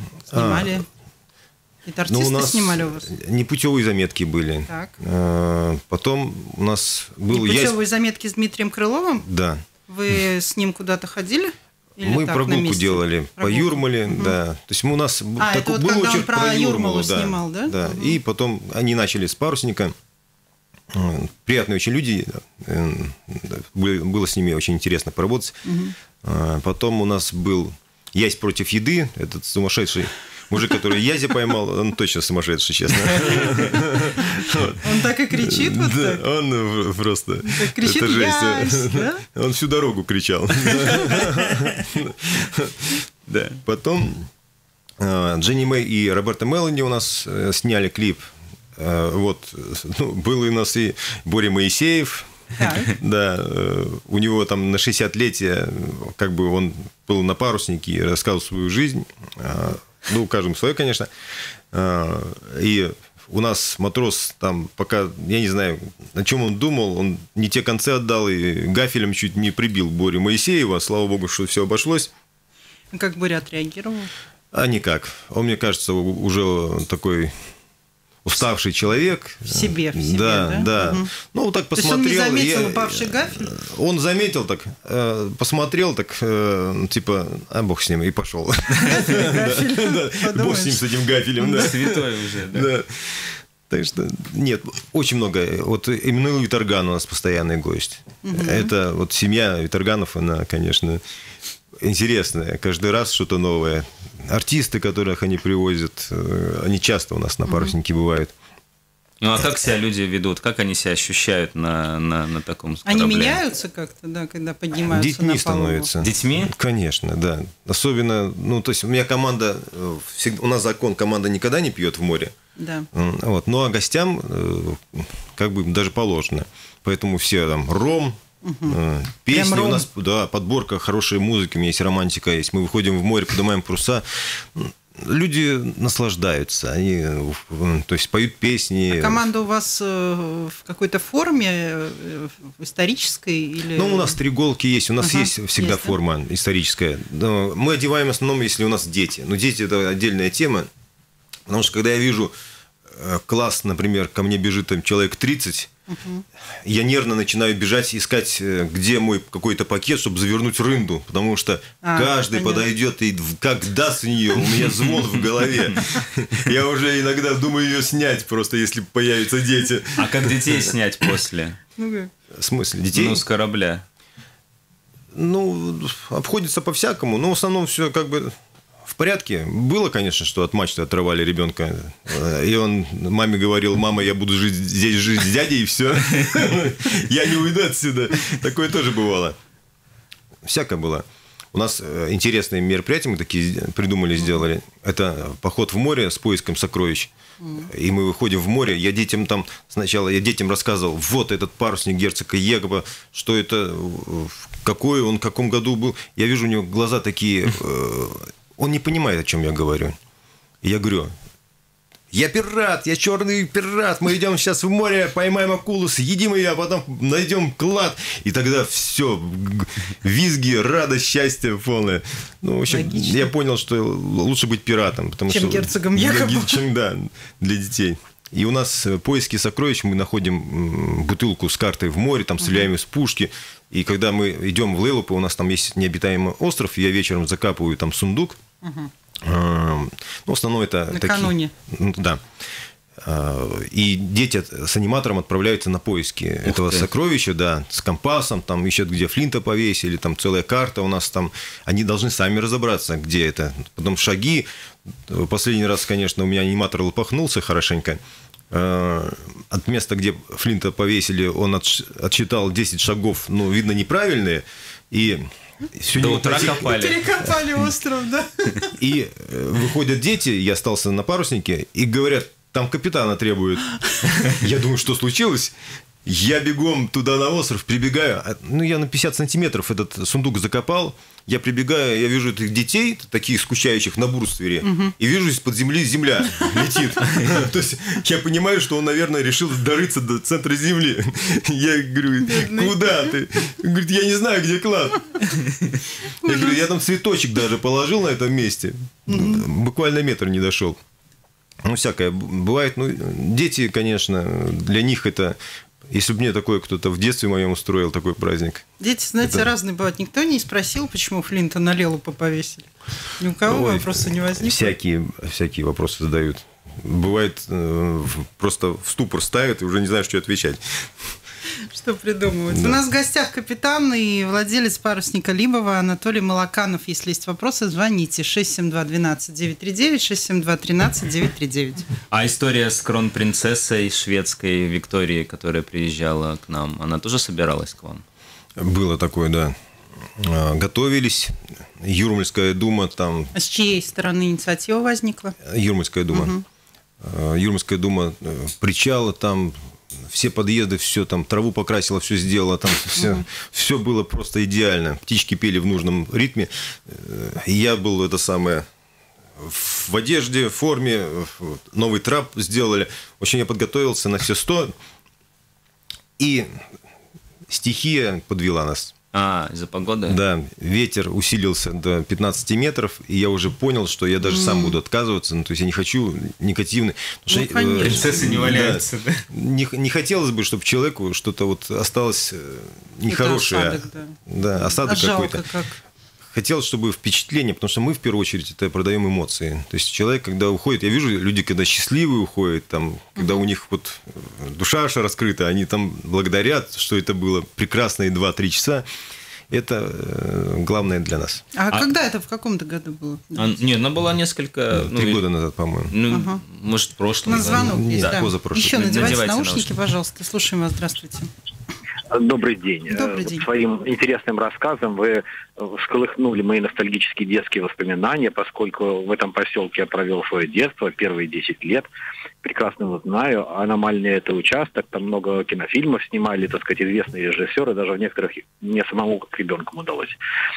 снимали? Это Ну, артисты у нас снимали у вас? непутевые заметки были. Так. Э, Потом у нас был я- Непутевые заметки с Дмитрием Крыловым? Да. Вы с ним куда-то ходили? Или мы так, прогулку делали по Прогулку. Юрмале, да. То есть мы у нас А, это такой- вот был он очерк про про Юрмалу Юрмалу, да. снимал, да? Да. Мгм. И потом они начали с парусника. Приятные очень люди. э, Было с ними очень интересно поработать. Э, Потом у нас был Ясь против еды. Этот сумасшедший мужик, который Язи поймал, он точно сумасшедший, честно. Он так и кричит вот Да, так? он просто... Кричит. «Ясь», да? Он всю дорогу кричал. Да. Потом э, Дженни Мэй и Роберта Мелани у нас э, сняли клип. Э, Вот, ну, был у нас и Боря Моисеев. Так. Да, э, у него там на 60-летие, э, как бы он был на паруснике и рассказывал свою жизнь. Ну, каждому свое, конечно. Э, И у нас матрос там пока, я не знаю, о чем он думал, он не те концы отдал и гафелем чуть не прибил Борю Моисеева. Слава богу, что все обошлось. Как Боря отреагировал? А никак. Он, мне кажется, уже такой уставший человек. В себе, в себе, да? да? Да, Мгм. Ну, так То есть посмотрел. он не заметил я- упавший гафель? Он заметил так, э, посмотрел так, э, типа, а бог с ним, и пошел. Бог с ним, с этим гафелем, да. Святой уже, да. Так что, нет, очень много. Вот Эммануил Виторган у нас постоянный гость. Это вот семья Виторганов, она, конечно, интересная. Каждый раз что-то новое. Артисты, которых они привозят, э, они часто у нас на паруснике бывают. Ну а как себя люди ведут? Как они себя ощущают на, на, на таком корабле? Они меняются как-то, да, когда поднимаются Детьми на становятся. Детьми? Конечно, да. Особенно, ну, то есть у меня команда, э, у нас закон, команда никогда не пьет в море. Да. Вот. Ну а гостям э, как бы даже положено. Поэтому все там ром, Угу. Песни у нас, да, подборка хорошей музыки, у меня есть романтика есть. Мы выходим в море, поднимаем паруса люди наслаждаются, они, то есть поют песни. А команда у вас э, в какой-то форме э, исторической или? Ну, у нас три голки есть, у нас ага, есть всегда есть, форма да? историческая. Мы одеваем в основном, если у нас дети. Но дети это отдельная тема, потому что когда я вижу э, класс, например, ко мне бежит там человек 30, Угу. Я нервно начинаю бежать, искать, э, где мой какой-то пакет, чтобы завернуть рынду, потому что а, каждый понятно. подойдет и как даст в нее, у меня звон в голове. Я уже иногда думаю ее снять, просто если появятся дети. А как детей снять после? В смысле, детей? Ну, с корабля. Ну, обходится по-всякому, но в основном все как бы в порядке. Было, конечно, что от мачты отрывали ребенка. Э, и он маме говорил, мама, я буду жить здесь жить с дядей, и все. Я не уйду отсюда. Такое тоже бывало. Всякое было. У нас э, интересные мероприятия мы такие придумали, сделали. Это поход в море с поиском сокровищ. И мы выходим в море. Я детям там сначала я детям рассказывал, вот этот парусник герцога Егоба, что это, какой он, в каком году был. Я вижу у него глаза такие э, он не понимает, о чем я говорю. я говорю, я пират, я черный пират, мы идем сейчас в море, поймаем акулу, съедим ее, а потом найдем клад. И тогда все, визги, радость, счастье полное. Ну, в общем, Логично. я понял, что лучше быть пиратом. Потому чем что, герцогом Якобом. Чем, да, для детей. И у нас поиски сокровищ, мы находим бутылку с картой в море, там стреляем угу. из пушки. И когда мы идем в Лейлупы, у нас там есть необитаемый остров, я вечером закапываю там сундук. Угу. Ну, в основном это Накануне. такие... Да. А, и дети с аниматором отправляются на поиски Ух этого ты. сокровища, да, с компасом, там ищут, где флинта повесили, там целая карта у нас там. Они должны сами разобраться, где это. Потом шаги. Последний раз, конечно, у меня аниматор лопахнулся хорошенько. Э, от места, где Флинта повесили, он отсчитал 10 шагов, ну, видно, неправильные, и всю До утра копали. Перекопали остров, да. И э, выходят дети, я остался на паруснике, и говорят, там капитана требуют. Я думаю, что случилось? Я бегом туда на остров, прибегаю. А, ну, я на 50 сантиметров этот сундук закопал. Я прибегаю, я вижу этих детей, таких скучающих на бурствере, угу. и вижу из-под земли земля летит. То есть я понимаю, что он, наверное, решил дорыться до центра земли. Я говорю, куда ты? Говорит, я не знаю, где клад. Я говорю, я там цветочек даже положил на этом месте. Буквально метр не дошел. Ну, всякое бывает. Ну, дети, конечно, для них это если бы мне такое кто-то в детстве моем устроил такой праздник. Дети, знаете, это... разные бывают. Никто не спросил, почему Флинта на Лелупа повесили. Ни у кого Ой, вопроса не возникло. Всякие, всякие вопросы задают. Бывает, э, просто в ступор ставят и уже не знаю, что отвечать. Что придумывать? Да. У нас в гостях капитан и владелец парусника Либова Анатолий Малаканов. Если есть вопросы, звоните 672-12-939, 672-13-939. А история с кронпринцессой шведской Викторией, которая приезжала к нам, она тоже собиралась к вам? Было такое, да. А, готовились. Юрмальская дума там... А с чьей стороны инициатива возникла? Юрмальская дума. Угу. Юрмальская дума э, причала там все подъезды, все там, траву покрасила, все сделала, там все, все было просто идеально. Птички пели в нужном ритме. Э, я был это самое в одежде, в форме, новый трап сделали. Общем, я подготовился на все сто. И стихия подвела нас. А, из-за погоды? Да, ветер усилился до 15 метров, и я уже понял, что я даже mm. сам буду отказываться. Ну, то есть я не хочу негативный. Ну, что, э, Принцессы не валяются, да? Не, не хотелось бы, чтобы человеку что-то вот осталось э, нехорошее. Это осадок, да. Да, осадок а какой-то. Как хотелось, чтобы впечатление, потому что мы в первую очередь это продаем эмоции. То есть человек, когда уходит, я вижу люди, когда счастливые уходят, там, когда у них вот душа раскрыта, они там благодарят, что это было прекрасные 2-3 часа. Это э, главное для нас. А, А- когда это, в каком-то году было? А, нет, она была несколько... ну, Три и- года назад, по-моему. Ну, Ага. может, в прошлом. На да. звонок есть, да. позапрошлый. Еще надевайте, Надевайте наушники, наушники. пожалуйста. Слушаем вас. Здравствуйте. Добрый день. Добрый Э, день. Своим интересным рассказом вы э, всколыхнули мои ностальгические детские воспоминания, поскольку в этом поселке я провел свое детство, первые 10 лет. Прекрасно его знаю. Аномальный это участок, там много кинофильмов снимали, так сказать, известные режиссеры, даже в некоторых мне самому как ребенком удалось.